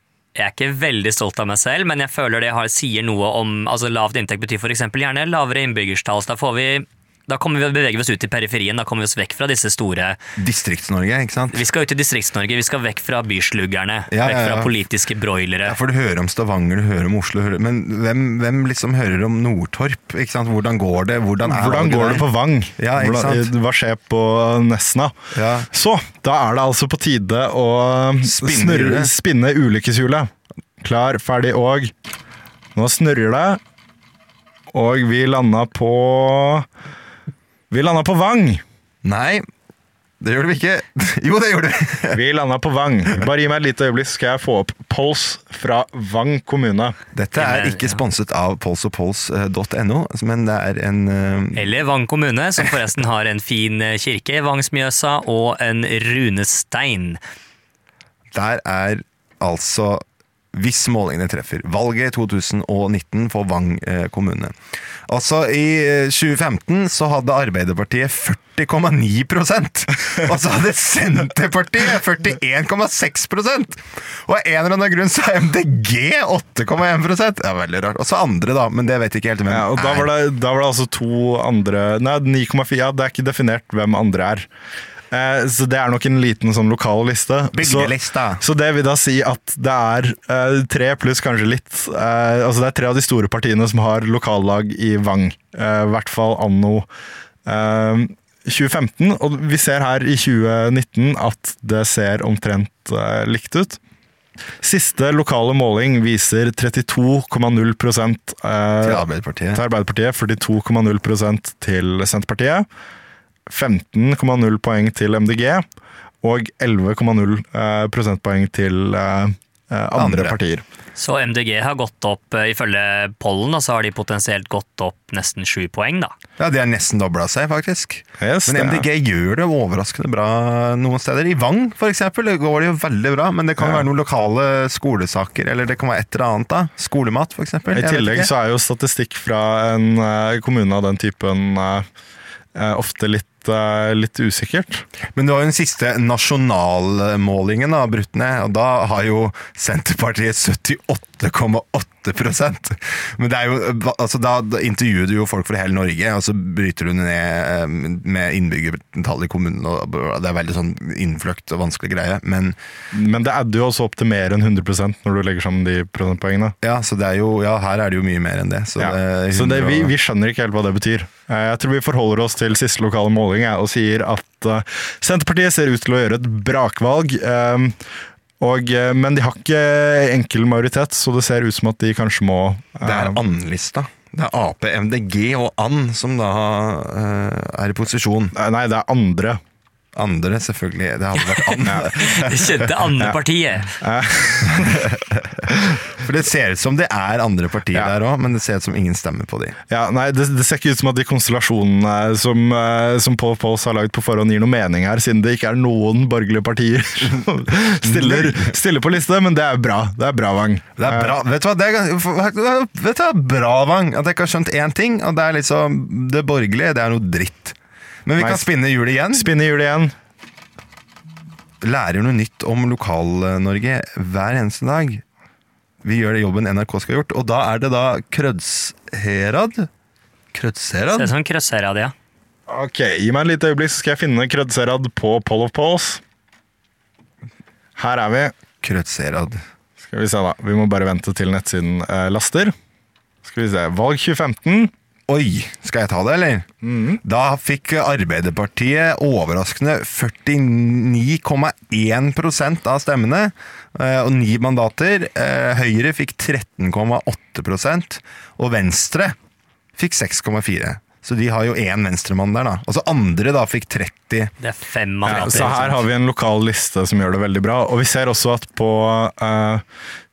jeg er ikke veldig stolt av meg selv, men jeg føler det har, sier noe om altså Lavt inntekt betyr f.eks. gjerne lavere innbyggerstall. Så da får vi da kommer vi å bevege oss ut i periferien, da kommer vi oss vekk fra disse store Distrikts-Norge, ikke sant? Vi skal ut i Distrikts-Norge, vi skal vekk fra bysluggerne. Ja, vekk ja, fra ja. politiske broilere. Ja, for du hører om Stavanger, du hører om Oslo, hører, men hvem, hvem liksom hører om Nordtorp? Ikke sant? Hvordan går det? Hvordan, er Hvordan går det på Vang? Ja, ikke Hvordan, sant? hva skjer på Nesna? Ja. Så, da er det altså på tide å snurre, spinne ulykkeshjulet. Klar, ferdig og Nå snurrer det, og vi landa på Vi landa på Vang! Nei, det gjorde vi ikke. Jo, det gjorde vi! Vi landa på Vang. Bare gi meg et lite øyeblikk, skal jeg få opp Pols fra Vang kommune. Dette er ikke sponset av polsogpols.no, men det er en uh... Eller Vang kommune, som forresten har en fin eh, kirke, Vangsmjøsa, og en runestein. der er altså hvis målingene treffer. Valget i 2019 for Vang eh, kommune. Altså, I eh, 2015 så hadde Arbeiderpartiet 40,9 Og så hadde Senterpartiet 41,6 Og av en eller annen grunn så er MDG 8,1 Det er veldig rart. Og så andre, da, men det vet jeg ikke helt hvem Ja, og da var, det, da var det altså to andre Nei, 9,4. Ja, det er ikke definert hvem andre er. Eh, så det er nok en liten sånn lokal liste. Så, Bygdelista. så det vil da si at det er eh, tre pluss kanskje litt eh, Altså det er tre av de store partiene som har lokallag i Vang. Eh, I hvert fall anno eh, 2015. Og vi ser her i 2019 at det ser omtrent eh, likt ut. Siste lokale måling viser 32,0 eh, Til Arbeiderpartiet. til Arbeiderpartiet, 42,0 til Senterpartiet, 15,0 poeng til MDG og 11,0 eh, prosentpoeng til eh, eh, andre, Andre. partier. Så MDG har gått opp, ifølge pollen, så har de potensielt gått opp nesten sju poeng, da. Ja, De har nesten dobla seg, faktisk. Yes, Men MDG ja. Gjør det overraskende bra noen steder. I Vang for eksempel, det går det jo veldig bra, men det kan Ja. være noen lokale skolesaker, eller det kan være et eller annet. da. Skolemat, for eksempel. I tillegg så er jo statistikk fra en kommune av den typen ofte litt, eh, litt usikkert. Men det var jo den siste nasjonalmålingen brutt ned, og da har jo Senterpartiet 78,8% Men det er jo, altså da, intervjuer du jo folk fra hele Norge, og så bryter du ned eh, med innbyggertall i kommunen. og Det er veldig sånn innfløkt og vanskelig greie. Men Men det adder jo også opp til mer enn 100% når du legger sammen de prosentpoengene. ja, så det er jo, ja, her er det jo mye mer enn det. Så, Ja. det, er Så det, vi, vi skjønner ikke helt hva det betyr. Eh, Jeg tror vi forholder oss til siste lokale måling jeg, og sier at eh, Senterpartiet ser ut til å gjøre et brakvalg. eh, Og, eh, men de har ikke enkel majoritet, så det ser ut som at de kanskje må Det er and-lista. Det er Ap, MDG og And som da er i posisjon. Nei, det er andre. Andre, selvfølgelig. Det hadde vært andre. Det kjente andrepartiet. For det ser ut som det er andre partier Ja. der òg, men det ser ut som ingen stemmer på de. Ja, nei, det, det ser ikke ut som at de konstellasjonene som, eh, som Paul Pauls har lagd på forhånd gir noe mening her, siden det ikke er noen borgerlige partier som stiller, stiller på liste, men det er bra. Det er bra, Wang. Det er bra, vet du hva, det er, vet du hva, bra, Wang, at jeg ikke har skjønt én ting, og det er liksom Det borgerlige, det er noe dritt. Men vi Nei. kan spinne hjulet igjen. Spinne hjulet igjen. Lærer noe nytt om Lokal-Norge hver eneste dag. Vi gjør det jobben NRK skal ha gjort, og da er det da Krødsherad? Krødsherad? Det er sånn Krødsherad, ja. Ok, gi meg et lite øyeblikk, så skal jeg finne Krødserad på Poll of Polls. Her er vi. Krødsherad. Skal vi se da, Vi må bare vente til nettsiden eh, laster. Skal vi se, Valg 2015. Oi, skal jeg ta det, eller? Da fikk Arbeiderpartiet overraskende 49,1% av stemmene, eh, og ni mandater. Eh, Høyre fikk 13,8% og Venstre fikk 6,4 Så de har jo én venstremann der, da. Og så andre da fikk 30. Det er fem Ja, mandater. så her har vi en lokal liste som gjør det veldig bra. Og vi ser også at på eh,